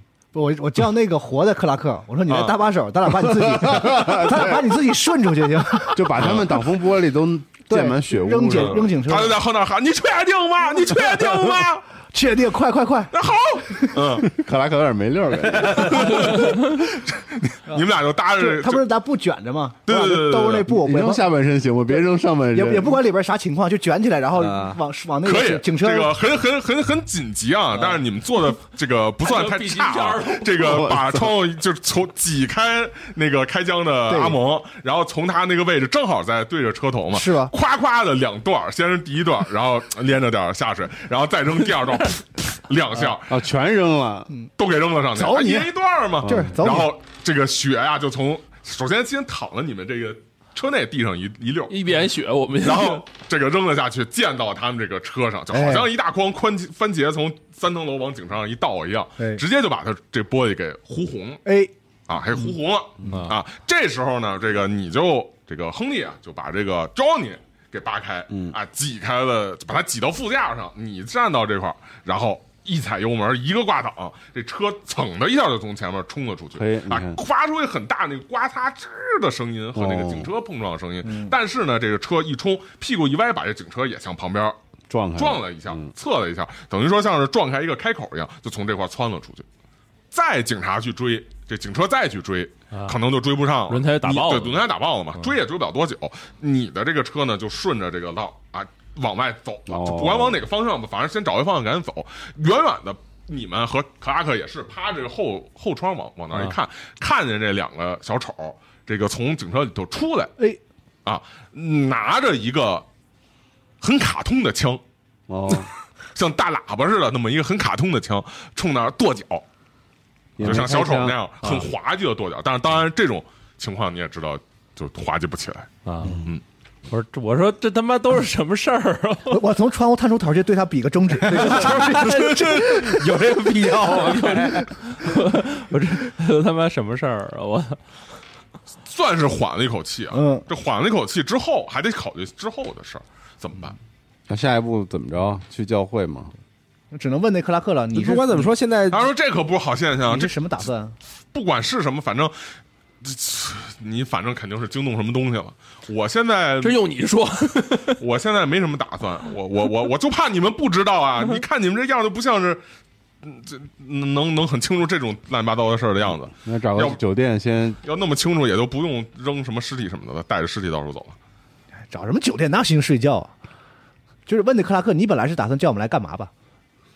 不，我我叫那个活的克拉克，我说你来搭把手，咱俩把你自己，咱俩把你自己顺出去行吗。就把他们挡风玻璃都 对溅满血污，扔是警吧扔警车他，就在后那儿喊：“你确定吗？你确定吗确定，快快快！”！那好，嗯，克拉克有点没溜儿 了。你们俩就搭着，他不是咱布卷着吗？对对对对对兜着那布，你也扔不下半身行吗？别扔上半身，也也不管里边啥情况，就卷起来，然后啊往往那可以个，警车这个很很很很紧急啊！但是你们做的这个不算太差啊还有避金。这个我把窗户就是从挤开那个开枪的阿蒙，然后从他那个位置正好在对着车头嘛，是吧夸夸的两段儿，先是第一段儿，然后连着点儿下水，然后再扔第二段儿，噗两下啊，全扔了。嗯都给扔了上去，啊走你还一人一段儿嘛，就是走你然后这个血呀就从首先先淌了你们这个车内地上一一溜儿，一脸血，我们然后这个扔了下去，溅到他们这个车上，就好像一大筐宽番茄从三层楼往警车上一倒一样，哎直接就把他这玻璃给糊红了哎，啊，还糊红了、嗯啊。这时候呢，这个你就这个亨利啊，就把这个 Johnny 给扒开，嗯啊，挤开了，把它挤到副驾上，你站到这块儿，然后。一踩油门，一个挂档，这车噌的一下就从前面冲了出去嘿哎你啊看，哦发出一个很大那个刮擦吱的声音和那个警车碰撞的声音。嗯但是呢，这个车一冲，屁股一歪，把这警车也向旁边撞嗯开撞了一下，侧了一下，等于说像是撞开一个开口一样，就从这块窜了出去。再警察去追，这警车再去追，可能就追不上了。啊轮胎打爆了嗯你对，轮胎打爆了嘛，追也追不了多久。你的这个车呢，就顺着这个道啊往外走了，哦就不管往哪个方向吧，反正先找一方向赶紧走。远远的，你们和克拉克也是趴着后后窗往往那儿一看，啊看见这两个小丑，这个从警车里头出来，哎，啊，拿着一个很卡通的枪，哦，像大喇叭似的那么一个很卡通的枪，冲那儿跺脚，也就没像小丑开枪那样很滑稽的跺脚。但是当然这种情况你也知道，就滑稽不起来。啊，嗯， 我说我说这他妈都是什么事儿啊？ 我我从窗户探出头去，对他比个中指。 对有这个必要 吗？我这都他妈什么事儿啊？我算是缓了一口气啊。嗯这缓了一口气之后，还得考虑之后的事儿怎么办。那下一步怎么着？去教会吗？只能问那克拉克了，你你是不管怎么说，现在他说这可不是好现象，你这是什么打算？啊不管是什么，反正。这你反正肯定是惊动什么东西了。我现在这用你说， 我现在没什么打算，我我我我就怕你们不知道嗯啊！你看你们这样就不像是，嗯这能能很清楚这种乱七八糟的事儿的样子。嗯那找要个不酒店先要那么清楚，也就不用扔什么尸体什么的了，带着尸体到处走了。哎找什么酒店？哪有心情睡觉啊？就是问那克拉克，你本来是打算叫我们来干嘛吧？